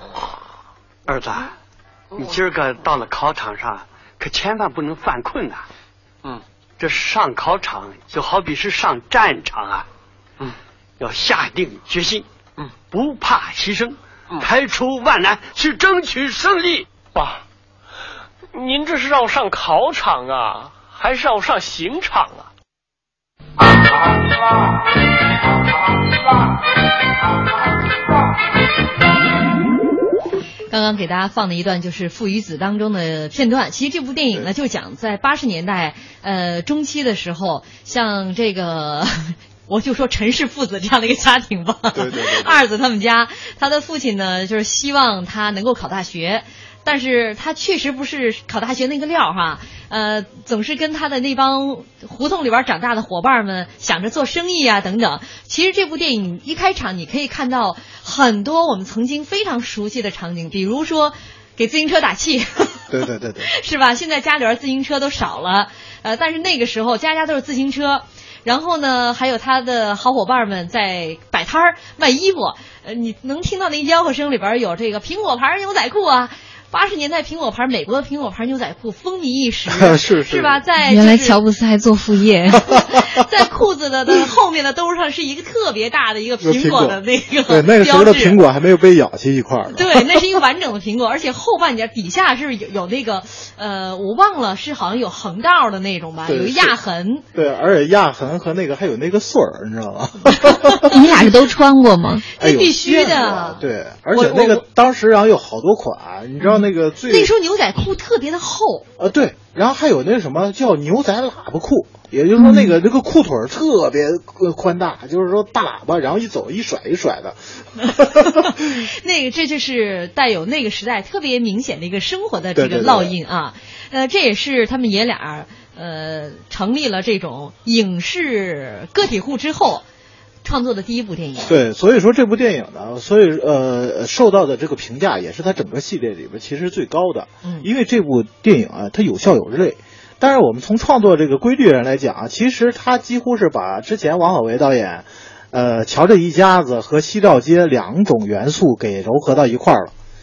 儿子，你今儿个到了考场上，可千万不能犯困呐。嗯，这上考场就好比是上战场啊。嗯，要下定决心。嗯，不怕牺牲，排除万难，去争取胜利。爸，您这是让我上考场啊，还是让我上刑场啊？刚刚给大家放的一段就是《父与子》当中的片段。其实这部电影呢，就讲在八十年代呃中期的时候，像这个。我就说陈氏父子这样的一个家庭吧，对对对，二子他们家，他的父亲呢，就是希望他能够考大学，但是他确实不是考大学那个料哈，呃，总是跟他的那帮胡同里边长大的伙伴们想着做生意啊等等。其实这部电影一开场，你可以看到很多我们曾经非常熟悉的场景，比如说给自行车打气，对对对对，是吧？现在家里边自行车都少了，呃，但是那个时候家家都是自行车。然后呢，还有他的好伙伴们在摆摊儿卖衣服，呃，你能听到那吆喝声里边有这个苹果牌牛仔裤啊。八十年代苹果牌，美国的苹果牌牛仔裤风靡一时，是是吧？在原来乔布斯还做副业，在裤子的的后面的兜上是一个特别大的一个苹果的那个 对那个时候的苹果还没有被咬去一块儿，对，那是一个完整的苹果，而且后半截底下是有有那个呃，我忘了是好像有横道的那种吧，有压痕，对，而且压痕和那个还有那个穗儿，你知道吗？你俩是都穿过吗？哎，必须的，对，而且那个当时然后有好多款，你知道。那个最那时候牛仔裤特别的厚，呃对，然后还有那什么叫牛仔喇叭裤，也就是说那个那个裤腿特别宽大，就是说大喇叭，然后一走一甩一甩的。那个这就是带有那个时代特别明显的一个生活的这个烙印啊，呃，这也是他们爷俩呃成立了这种影视个体户之后。创作的第一部电影，对，所以说这部电影呢，所以呃受到的这个评价也是它整个系列里边其实最高的，嗯，因为这部电影啊，它有笑有泪。但是我们从创作这个规律上来讲啊，其实它几乎是把之前王小维导演，呃，乔这一家子和西照街两种元素给糅合到一块儿了。